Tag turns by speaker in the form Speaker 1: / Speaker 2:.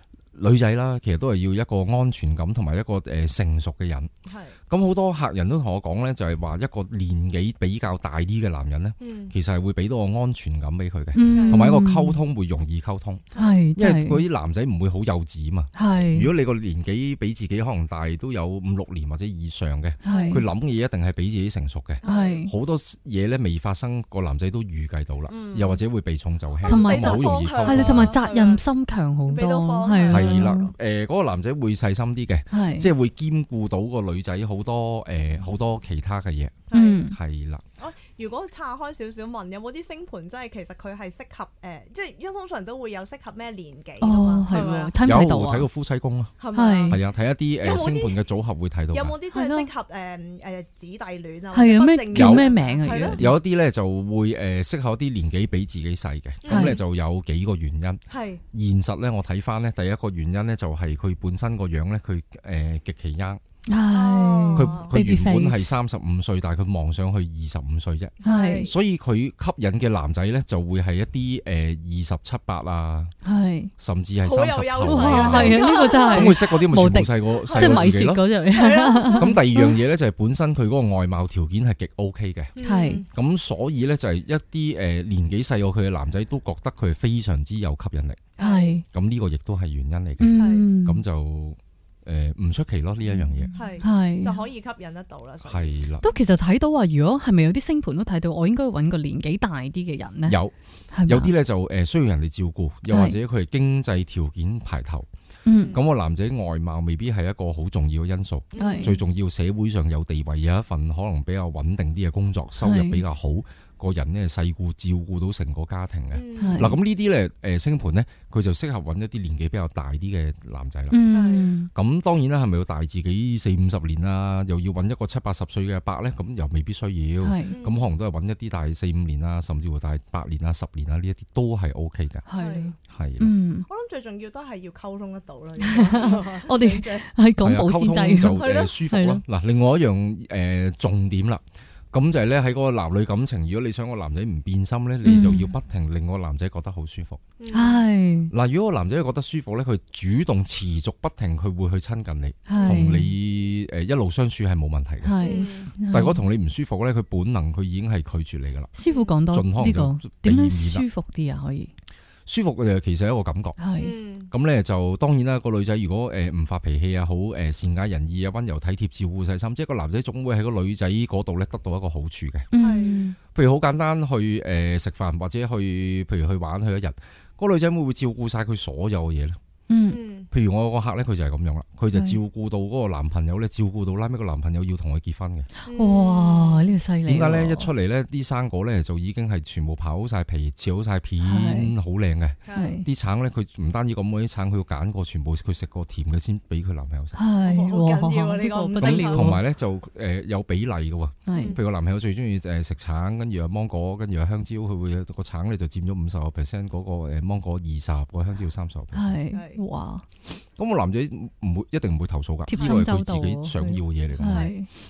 Speaker 1: 女仔啦，其實都係要一個安全感同埋一個誒、成熟嘅人。
Speaker 2: 係，
Speaker 1: 咁好多客人都同我講呢，就係話一個年紀比較大啲嘅男人呢，
Speaker 2: 嗯，
Speaker 1: 其實係會俾到個安全感俾佢嘅，
Speaker 3: 嗯
Speaker 1: 同埋一個溝通會容易溝通，
Speaker 3: 係，嗯
Speaker 1: 因為嗰
Speaker 3: 佢
Speaker 1: 啲男仔唔會好幼稚嘛。
Speaker 3: 係
Speaker 1: 如果你個年紀比自己可能大都有五六年或者以上嘅，
Speaker 3: 係
Speaker 1: 佢諗嘅嘢一定係比自己成熟嘅。
Speaker 3: 係
Speaker 1: 好多嘢咧未發生，個男仔都預計到啦，
Speaker 2: 嗯
Speaker 1: 又或者會避重就輕，
Speaker 3: 同埋
Speaker 1: 咁好容易溝
Speaker 3: 係
Speaker 1: 通
Speaker 3: 啦，同埋責任心強好
Speaker 2: 俾到
Speaker 3: 多，
Speaker 2: 方向
Speaker 3: 係啊
Speaker 1: 係啦，誒嗰個男仔會細心啲嘅，
Speaker 3: 係
Speaker 1: 即係會兼顧到個女仔好多誒好多其他嘅嘢，
Speaker 2: 係。
Speaker 3: 嗯
Speaker 1: 係啦，
Speaker 2: 如果岔開少少問，有冇啲星盤真係其實佢係適合誒、呃即係因為通常都會有適合咩年紀㗎
Speaker 3: 哦
Speaker 2: 嘛，，
Speaker 3: 係
Speaker 2: 係咪啊
Speaker 3: 喎，睇唔
Speaker 1: 有
Speaker 3: 睇到
Speaker 1: 睇
Speaker 3: 啊嗯
Speaker 1: 過？夫妻宮咯，
Speaker 2: 係咪啊？
Speaker 1: 係啊，睇一啲
Speaker 2: 有
Speaker 1: 誒
Speaker 2: 冇啲
Speaker 1: 星盤嘅組合會睇到
Speaker 2: 有
Speaker 1: 㗎。
Speaker 2: 冇啲真
Speaker 3: 係
Speaker 2: 係
Speaker 3: 咯
Speaker 2: 適合誒誒子弟戀啊？或
Speaker 3: 係
Speaker 2: 者
Speaker 3: 啊，
Speaker 2: 不
Speaker 3: 咩
Speaker 2: 正
Speaker 3: 叫
Speaker 2: 經
Speaker 3: 咩名啊？
Speaker 2: 係咯
Speaker 3: 而家
Speaker 1: 有一啲咧就會誒適合一啲年紀比自己細嘅，咁
Speaker 3: 係
Speaker 1: 咧就有幾個原因。
Speaker 2: 係
Speaker 1: 現實咧，我睇翻咧，第一個原因咧就係佢本身個樣咧，佢誒極其 young，
Speaker 3: 係
Speaker 1: 佢
Speaker 2: 哦
Speaker 1: 佢
Speaker 3: Baby
Speaker 1: 原本係
Speaker 3: face
Speaker 1: 三十五歲，但係佢望上去二十五歲啫，
Speaker 3: 係
Speaker 1: 所以佢吸引嘅男仔咧就會係一啲誒二十七八啊，
Speaker 3: 係，
Speaker 1: 甚至係
Speaker 2: 好有
Speaker 1: 三十
Speaker 2: 優
Speaker 1: 後
Speaker 2: 勢
Speaker 3: 哇
Speaker 2: 啊
Speaker 1: 啊，
Speaker 3: 係啊，呢個真
Speaker 1: 咁佢
Speaker 3: 係
Speaker 1: 識嗰啲咪
Speaker 3: 無
Speaker 1: 全
Speaker 3: 敵
Speaker 1: 部細個
Speaker 3: 即
Speaker 1: 細
Speaker 3: 係
Speaker 1: 過
Speaker 3: 米
Speaker 1: 自己
Speaker 3: 雪
Speaker 1: 咯。
Speaker 3: 嗰種，
Speaker 2: 係啦，
Speaker 1: 咁第二樣嘢咧就係本身佢嗰個外貌條件係極 OK 嘅，
Speaker 2: 嗯
Speaker 3: 係
Speaker 1: 咁所以咧就係一啲誒呃年紀細過佢嘅男仔都覺得佢係非常之有吸引力，
Speaker 3: 係
Speaker 1: 咁呢個亦都係原因嚟嘅。
Speaker 3: 嗯
Speaker 1: 咁就誒唔出奇咯呢一樣嘢，
Speaker 2: 係就
Speaker 3: 係。
Speaker 2: 可以吸引得到啦。所以
Speaker 1: 係啦。
Speaker 3: 都其實睇到話，如果係咪有啲星盤都睇到，我應該揾個年紀大啲嘅人咧，
Speaker 1: 有
Speaker 3: 係咪啊
Speaker 1: 有啲咧就誒需要人哋照顧，又
Speaker 3: 係
Speaker 1: 或者佢係經濟條件排頭。
Speaker 3: 嗯
Speaker 1: 咁個男仔外貌未必係一個好重要嘅因素，
Speaker 3: 係
Speaker 1: 最重要社會上有地位，有一份可能比較穩定啲嘅工作，收入
Speaker 3: 係
Speaker 1: 比較好，個人咧細顧照顧到成個家庭嘅。
Speaker 2: 嗯
Speaker 3: 係
Speaker 1: 嗱咁呢啲咧誒星盤咧，佢就適合揾一啲年紀比較大啲嘅男仔啦。
Speaker 3: 嗯
Speaker 1: 咁當然啦，係咪要大自己四五十年啊？又要揾一個七八十歲嘅阿伯咧？咁又未必需要。
Speaker 3: 係
Speaker 1: 咁
Speaker 2: 嗯
Speaker 1: 可能都係揾一啲大四五年啊，甚至乎大八年啊、十年啊呢一啲都係 O K 嘅，
Speaker 3: 係
Speaker 1: 係啦。
Speaker 3: 嗯，
Speaker 2: 我諗最重要都係要溝通得到啦。
Speaker 3: 我哋
Speaker 2: 即係
Speaker 3: 係
Speaker 1: 係
Speaker 3: 講
Speaker 1: 啊
Speaker 3: 保
Speaker 1: 溝通
Speaker 3: 鮮
Speaker 1: 就
Speaker 3: 劑，
Speaker 2: 係咯
Speaker 1: 誒舒服咯。嗱，另外一樣誒重點啦，咁就係咧喺嗰個男女感情，如果你想個男仔唔變心咧，
Speaker 3: 嗯
Speaker 1: 你就要不停令個男仔覺得好舒服。
Speaker 3: 係
Speaker 1: 嗱，如果個男仔覺得舒服咧，佢主動持續不停，佢會去親近你，
Speaker 3: 係啊
Speaker 1: 同你誒一路相處係冇問題嘅。
Speaker 3: 係，
Speaker 1: 但係如果同你唔舒服咧，佢本能佢已經係拒絕你噶啦。
Speaker 3: 師傅講多
Speaker 1: 盡可
Speaker 3: 哦呢
Speaker 1: 能
Speaker 3: 個
Speaker 1: 就避
Speaker 3: 點樣
Speaker 1: 免啦。
Speaker 3: 舒服啲啊？可以
Speaker 1: 舒服嘅其實係一個感覺。
Speaker 3: 係
Speaker 2: 嗯
Speaker 1: 咁咧就當然啦，個女仔如果誒唔發脾氣啊，好誒善解人意啊，温柔體貼、照顧細心，即係個男仔總會喺個女仔嗰度咧得到一個好處嘅。
Speaker 3: 嗯
Speaker 1: 譬如好簡單去誒食飯或者去譬如去玩去一日，個女仔會唔會照顧晒佢所有嘅嘢咧？
Speaker 3: 嗯
Speaker 2: 嗯
Speaker 1: 譬如我有個客咧，佢就係咁樣啦，佢就
Speaker 3: 係
Speaker 1: 照顧到嗰個男朋友咧，照顧到拉尾個男朋友要同佢結婚嘅。
Speaker 3: 嗯哇呢個犀利
Speaker 1: 點解咧？
Speaker 3: 喎
Speaker 1: 一出嚟咧，啲生果咧就已經係全部刨好晒皮、切好晒片，
Speaker 3: 係
Speaker 1: 好靚嘅。
Speaker 3: 係
Speaker 1: 啲橙咧，佢唔單止咁嗰啲橙，佢要揀過全部，佢食過甜嘅先俾佢男朋友食。
Speaker 3: 係
Speaker 2: 好
Speaker 3: 哇
Speaker 2: 緊要啊
Speaker 3: 呢
Speaker 2: 呢個
Speaker 3: 個
Speaker 2: 五
Speaker 3: 不得
Speaker 2: 星
Speaker 3: 了
Speaker 1: 咁
Speaker 3: 喎，
Speaker 1: 同埋咧就誒有比例嘅喎，
Speaker 3: 係
Speaker 1: 譬如我男朋友最中意誒食橙，跟住有芒果，跟住有香蕉，佢會有個橙咧就佔咗五十個 percent，嗰個誒芒果二十，個香蕉三十。咁
Speaker 3: 係
Speaker 2: 係
Speaker 3: 哇
Speaker 1: 個男仔唔會一定唔會投訴㗎，呢
Speaker 3: 貼
Speaker 1: 個
Speaker 3: 心
Speaker 1: 係
Speaker 3: 周
Speaker 1: 佢
Speaker 3: 到
Speaker 1: 自己想要嘅嘢嚟㗎。
Speaker 3: 係